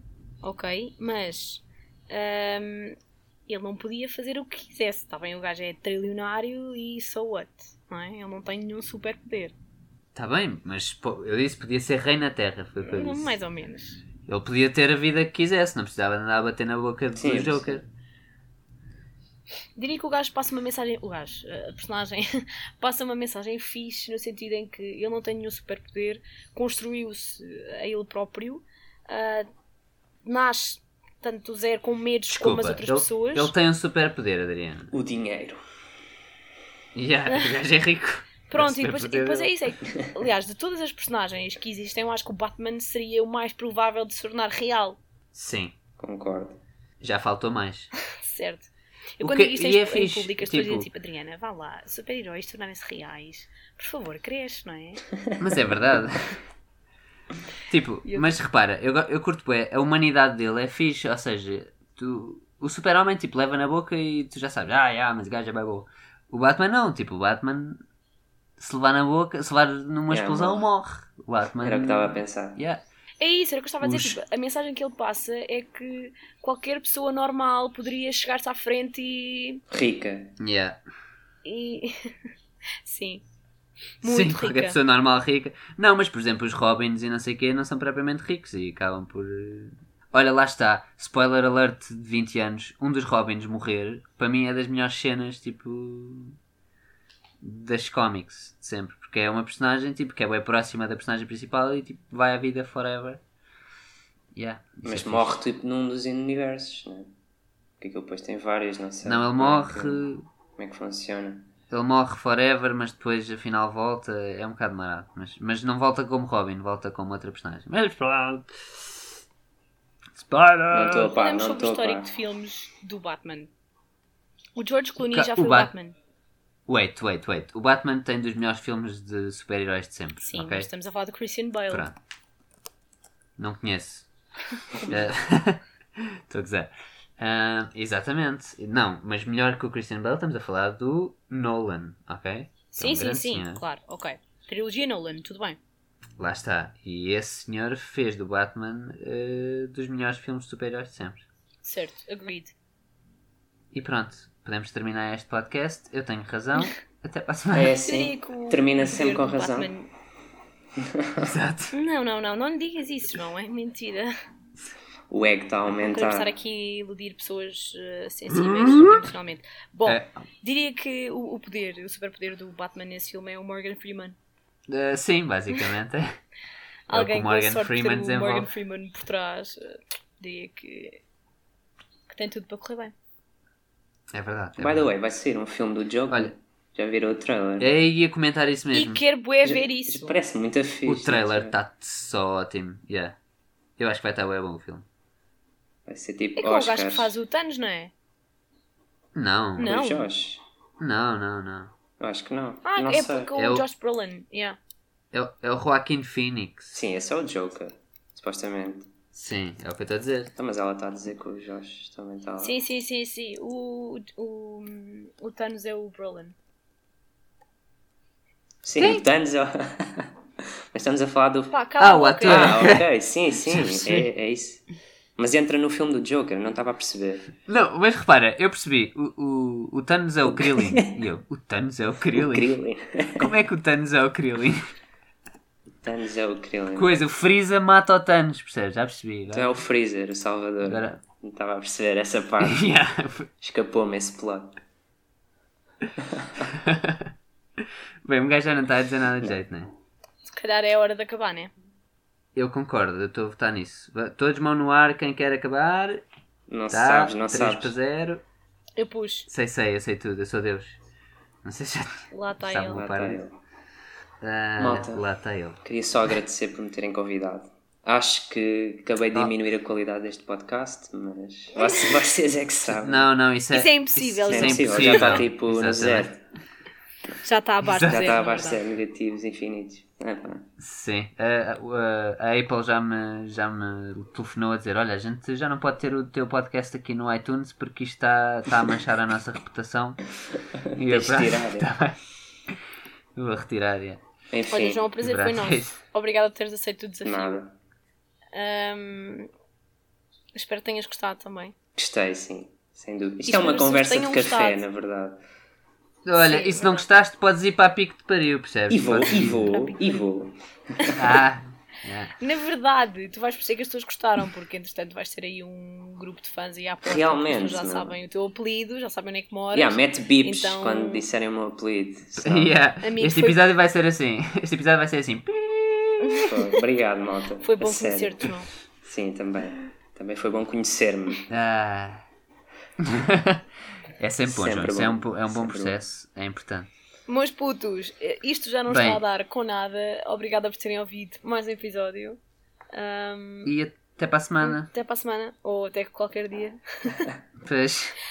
ok, mas ahm, ele não podia fazer o que quisesse. Está bem, o gajo é trilionário e so what? Não é? Ele não tem nenhum superpoder. Está bem, mas pô, eu disse que podia ser rei na terra, foi o que eu disse. Mais ou menos. Ele podia ter a vida que quisesse, não precisava de andar a bater na boca do Sim, Joker. Diria que o gajo passa uma mensagem. O gajo, a personagem, passa uma mensagem fixe no sentido em que ele não tem nenhum superpoder, construiu-se a ele próprio, ah, nasce tanto do zero com medos como as Desculpa, outras ele, pessoas. ele tem um super poder, Adriano. O dinheiro. Yeah, o gajo é rico. Pronto, e depois, e depois é isso. É aliás, de todas as personagens que existem, eu acho que o Batman seria o mais provável de se tornar real. Sim, Concordo. já faltou mais. Certo. Eu O quando que- digo isto e em, é em fixe, público, as pessoas tipo- dizem tipo, Adriana, vá lá, super-heróis tornarem-se reais. Por favor, cresce, não é? Mas é verdade. tipo, Eu- mas repara, eu, eu curto bem, a humanidade dele é fixe, ou seja, tu, o super-homem tipo, leva na boca e tu já sabes, ah, yeah, mas o gajo é bem bom. O Batman não, tipo, o Batman se levar na boca, se levar numa Yeah, explosão, morre. O Batman. Era o que estava a pensar. Yeah. É isso, era o que eu estava a dizer. Os- Tipo, a mensagem que ele passa é que qualquer pessoa normal poderia chegar-se à frente e. Rica. Yeah. e... Sim. Sim, Muito qualquer rica. pessoa normal rica. Não, mas por exemplo, os Robins e não sei o quê não são propriamente ricos e acabam por. Olha, lá está. Spoiler alert de 20 anos. Um dos Robins morrer, para mim é das melhores cenas, tipo. das cómics de sempre. Porque é uma personagem tipo, que é bem próxima da personagem principal e tipo, vai à vida forever. Yeah, Mas é fixe. morre tipo num dos universos, não é? Porque aquilo depois tem vários, não sei. Não, ele é morre. Como é que funciona? Ele morre forever, mas depois afinal volta. É um bocado marado. Mas, mas não volta como Robin, volta como outra personagem. Mas pronto. Spider! Não estou a par, Falamos não sobre o estou a histórico de filmes do Batman. O George Clooney Ca- já o foi o Bat- Batman. Wait, wait, wait. O Batman tem dos melhores filmes de super-heróis de sempre. Sim, ok? mas estamos a falar do Christian Bale. Pronto. Não conheço. Eh, Estou a dizer. Ah, exatamente. Não, mas melhor que o Christian Bale, estamos a falar do Nolan, ok? Sim, É um sim, grande sim, senhor. claro, ok. Trilogia Nolan, tudo bem. Lá está. E esse senhor fez do Batman eh, dos melhores filmes de super-heróis de sempre. Certo, agreed. E pronto, podemos terminar este podcast. Eu tenho razão. Até para a semana. É assim. Termina sempre com razão. Batman- Exato. Não, não, não, não lhe digas isso, não é mentira. o ego está a aumentar. estar aqui a iludir pessoas eh, sensíveis emocionalmente. Bom, É. diria que o, o poder, o superpoder do Batman nesse filme é o Morgan Freeman. Uh, sim, basicamente. É, é o que Alguém o Morgan Freeman de Morgan. Freeman por trás, eh, diria que, que tem tudo para correr bem. É verdade. é By the verdade. way, vai sair um filme do Joker. Olha. Já viram o trailer? Eu ia comentar isso mesmo. E quero bué ver já isso. Parece muito fixe. O trailer está só ótimo. Yeah. Eu acho que vai estar bem bom o filme. Vai ser tipo É com o gajo que faz o Thanos, não é? Não, Não. Não, não, não. Eu acho que não. Ah, não é sei. porque o É o- Josh Brolin. Yeah. É, o- é o Joaquin Phoenix. Sim, esse é o Joker. Supostamente. Sim, é o que eu estou a dizer. Então, mas ela está a dizer que o Josh também está lá. Sim, sim, sim, sim. O, o, o Thanos é o Brolin. Sim, o Thanos é o... Mas estamos a falar do... Pá, Ah, o ator. Ah, ok, sim, sim, Sim. é, é isso. Mas entra no filme do Joker, não estava a perceber. Não, mas repara, eu percebi. O, o, o Thanos é o Krillin. E eu, o Thanos é o Krillin? Krillin. Como é que o Thanos é o Krillin? Thanos é o Krillin. Coisa, o Freeza mata o Thanos, percebes? Já percebi. Tu é o Freezer, o Salvador. Agora... Não estava a perceber essa parte. Yeah. Escapou-me esse plot. Bem, o gajo já não está a dizer nada de jeito, não é? Se calhar é a hora de acabar, né? Eu concordo, eu estou a votar nisso. Todos mão no ar, quem quer acabar. Não Tá, sabes, não 3 para sabes. 0. Eu pus. Sei, sei, eu sei tudo, eu sou Deus. Não sei se já. Lá está ele. Lá para- está ele. Ah, Malta. lá está ele. Queria só agradecer por me terem convidado. Acho que acabei de Ah. diminuir a qualidade deste podcast, mas vocês, vocês é que sabem. Não, não, isso é. Isso é impossível, Isso é é impossível, já está tipo no zero. Já está abaixo Já está abaixo de zero, negativos infinitos. É. Sim, a, a- a Apple já me, já me telefonou a dizer: Olha, a gente já não pode ter o teu podcast aqui no iTunes porque isto está, está a manchar a nossa reputação. E eu, tirar, é. tá. Vou retirar, é. Enfim, Olha, João, o prazer foi nosso. Obrigada por teres aceito o desafio. nada. Ahm, espero que tenhas gostado também. Gostei, sim, sem dúvida. Isto é uma conversa de café, gostado. na verdade. Olha, Sim, e se não gostaste, podes ir para a pico de pariu, percebes? E vou, Podes- e vou, e vou. Ah, yeah. Na verdade, tu vais perceber que as pessoas gostaram, porque entretanto vais ter aí um grupo de fãs e à porta. Realmente, as pessoas já não. sabem o teu apelido, já sabem onde é que moras. Yeah, mete bips Então- quando disserem o meu apelido. senão- Yeah. Amigo, Este foi- episódio vai ser assim. Este episódio vai ser assim. Pô, Obrigado, malta. Foi bom conhecer-te, não? Sim, também. Também foi bom conhecer-me. Ah. É sempre bom, Sempre João. Isso é bom. um, é um bom Sempre bom. processo. É importante. Meus putos, isto já não Bem. está a dar com nada. Obrigada por terem ouvido mais um episódio. Ahm, E até para a semana. até para a semana, ou até qualquer dia. Pois.